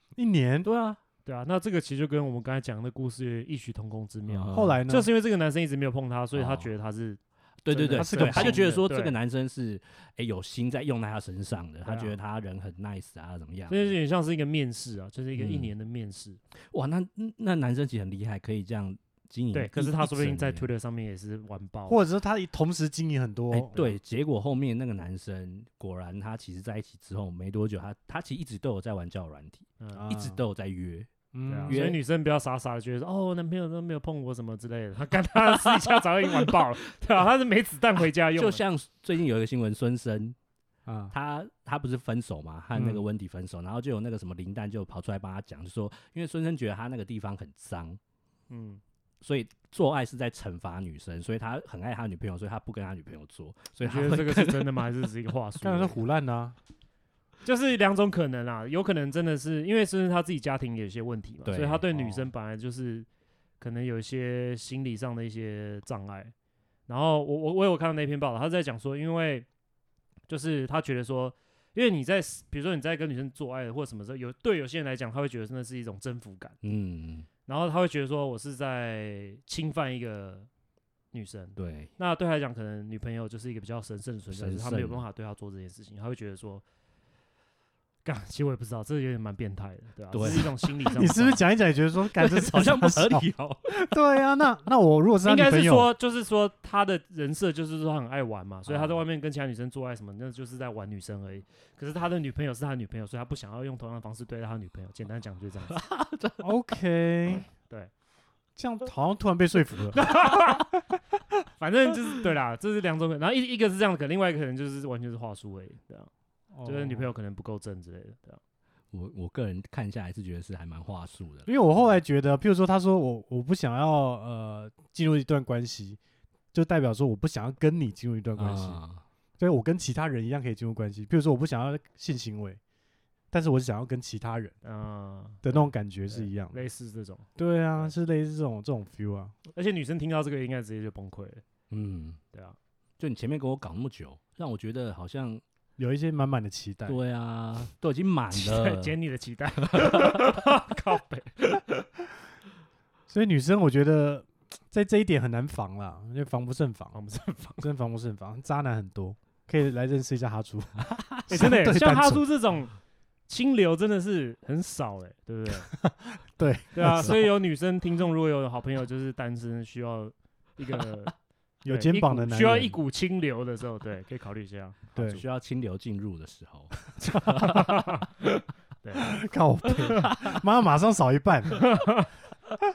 一年。对啊，对啊，那这个其实就跟我们刚才讲的故事异曲同工之妙。啊嗯后来呢？就是因为这个男生一直没有碰她，所以她哦觉得她是对真的对对，他是个对他就朋觉得友说对这个男生是哎、有心在用在他身上的，对他啊觉得他人很 nice 啊，怎么样的？这有点像是一个面试啊，就是一个一嗯年的面试。哇，那嗯那男生其实很厉害，可以这样经营一。对，可是他说不定在推。 Twitter 上面也是完爆，或者是他同时经营很多，哎、嗯对，结果后面那个男生果然他其实在一起之后没多久，他他其实一直都有在玩交友软体，嗯，一直都有在约。对啊嗯，所以约女生不要傻傻的觉得说哦，男朋友都没有碰我什么之类的， 他 干他私底下早就已经完爆了，对啊，他是没子弹回家用 就了，像最近有一个新闻，孙生啊，他他不是分手嘛，和那个嗯温迪分手，然后就有那个什么林丹就跑出来帮他讲，就说因为孙生觉得他那个地方很脏，嗯，所以做爱是在惩罚女生，所以他很爱他女朋友，所以他不跟他女朋友做，所你以他觉得啊会这个是真的吗？还是只是一个话 术当而然已？是胡烂啊，就是两种可能啊啦，有可能真的是因为甚至他自己家庭有一些问题嘛，对所以他对女哦生本来就是可能有一些心理上的一些障碍。然后我我我有看到那篇报道，他在讲说，因为就是他觉得说，因为你在比如说你在跟女生做爱或者什么时候，有对有些人来讲，他会觉得真的是一种征服感，嗯，然后他会觉得说我是在侵犯一个女生，对，那对他来讲，可能女朋友就是一个比较神圣的存在，神就是他没有圣办法对他做这件事情，他会觉得说，干，其实我也不知道，这有点蛮变态的，对吧、对这是一种心理上。 你是不是？讲一讲也觉得说，感觉 好像不合理哦。 对啊，那那我如果是他应女该朋是友，说，就是说他的人设就是说他很爱玩嘛，所啊以他在外面跟其他女生做爱什么，那就是在玩女生而已。可是他的女朋友是他女朋友，所以他不想要用同样的方式对待他女朋友。简单讲就是这样 子。 OK， 对，这样好像突然被说服了。反正就是对啦，这是两种可能。然后一一个是这样的可能，另外一个可能就是完全是话术而已，对啊， 就是女朋友，友可能不够正之类的，对啊。我我个人看下来是觉得是还蛮话术的因，为我后来觉得，譬如说他说我我不想要呃进入一段关系，就代表说我不想要跟你进入一段关系，啊对我跟其他人一样可以进入关系。譬如说我不想要性行为，但是我想要跟其他人嗯，的那种感觉是一样的。类似这种，对啊，对是类似这种这种 feel 啊。而且女生听到这个应该直接就崩溃了，嗯，对啊，就你前面跟我搞那么久，让我觉得好像有一些满满的期待，对啊，都已经满期待 了， 减你的期待，靠北，所以女生我觉得在这一点很难防啦，因为防不胜防，我们是真的防不胜防，渣男很多，可以来认识一下哈 猪。欸、真的欸、相对像单哈纯猪这种清流真的是很少哎、对不对？ 对对啊，所以有女生听众如果有好朋友就是单身，需要一个 有对肩一膀股的男人需要一股清流的时候，对，可以考虑一下。对需要清流进入的时候， 对，靠背，妈马上少一 半。